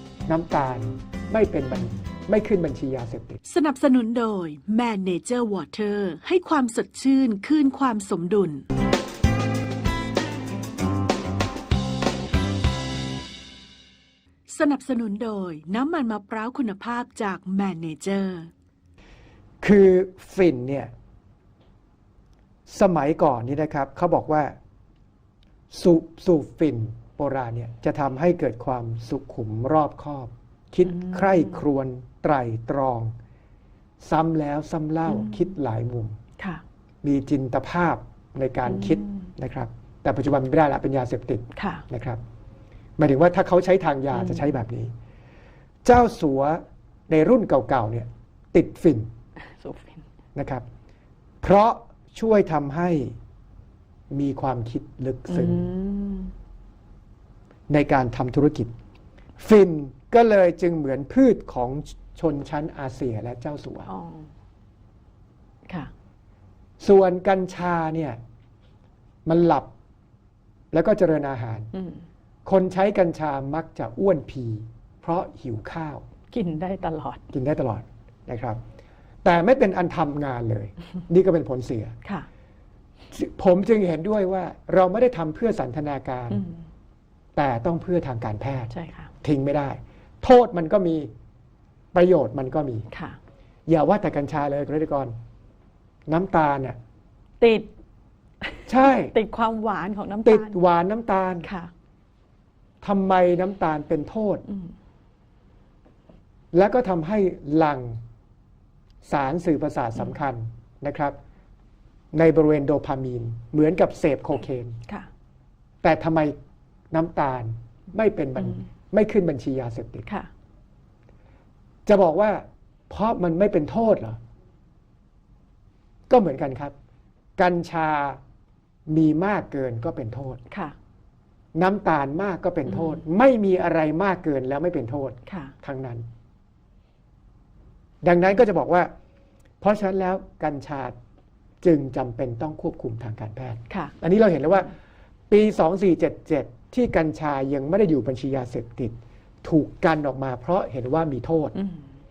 น้ำตาลไม่เป็นบัญ ไม่ขึ้นบัญชียาเสพติด สนับสนุนโดย Man Nature Water ให้ความสดชื่นคืนความสมดุล สนับสนุนโดยน้ำมันมะพร้าวคุณภาพจาก Man Nature คือฝิ่นเนี่ยสมัยก่อนนี่นะครับเขาบอกว่าสูบสูบฝิ่นโบราณเนี่ยจะทำให้เกิดความสุขุมรอบคอบ คิดอืมใคร่ครวญไตรตรอง ซ้ำแล้วซ้ำเล่าอืมคิดหลายมุมค่ะมีจินตภาพในการคิดอืมนะครับ แต่ปัจจุบันไม่ได้ละเป็นยาเสพติดค่ะนะครับหมายถึงว่าถ้าเขาใช้ทางยาอืมจะใช้แบบนี้ เจ้าสัวในรุ่นเก่าๆเนี่ยติดฝิ่นสูบฟินนะครับ เพราะช่วยทำให้มีความคิดลึกอืซึ้งมในการทำธุรกิจ ฟิน ก็เลยจึงเหมือนพืชของชนชั้นอาเซียและเจ้าสัวอ๋อค่ะส่วนกัญชาเนี่ย มันหลับแล้วก็เจริญอาหารอืมคนใช้กัญชามักจะอ้วนพี เพราะหิวข้าว กินได้ตลอด กินได้ตลอดนะครับ แต่ไม่เป็นอันทำงานเลย นี่ก็เป็นผลเสียค่ะ ผมจึงเห็นด้วยว่าเราไม่ได้ทำเพื่อสันทนาการอืมแต่ต้องเพื่อทางการแพทย์ใช่ค่ะทิ้งไม่ได้ โทษมันก็มีประโยชน์มันก็มีค่ะ อย่าว่าแต่กัญชาเลยคุณธิกร น้ำตาลเนี่ยติด ใช่ ติดความหวานของน้ำติตาดลหวานน้ำตาลค่ะทำไมน้ำตาลเป็นโทษอืมแล้วก็ทำให้หลังสารสื่อประสาทสำคัญนะครับ ในบริเวณโดพามีน เหมือนกับเสพโคเคนค่ะแต่ทำไมน้ำตาลไม่เป็นบัญอืม ไม่ขึ้นบัญชียาเสพติดค่ะ จะบอกว่า เพราะมันไม่เป็นโทษเหรอ ก็เหมือนกันครับ กัญชามีมากเกินก็เป็นโทษค่ะ น้ำตาลมากก็เป็นโทษ ไม่มีอะไรมากเกินแล้วไม่เป็นโทษค่ะทั้งนั้น ดังนั้นก็จะบอกว่า เพราะฉะนั้นแล้วกัญชาจึงจำเป็นต้องควบคุมทางการแพทย์ค่ะอันนี้เราเห็นแล้วว่า ปี 2477 ที่กัญชายังไม่ได้อยู่บัญชียาเสพติด ถูกกันออกมาเพราะเห็นว่ามีโทษอืม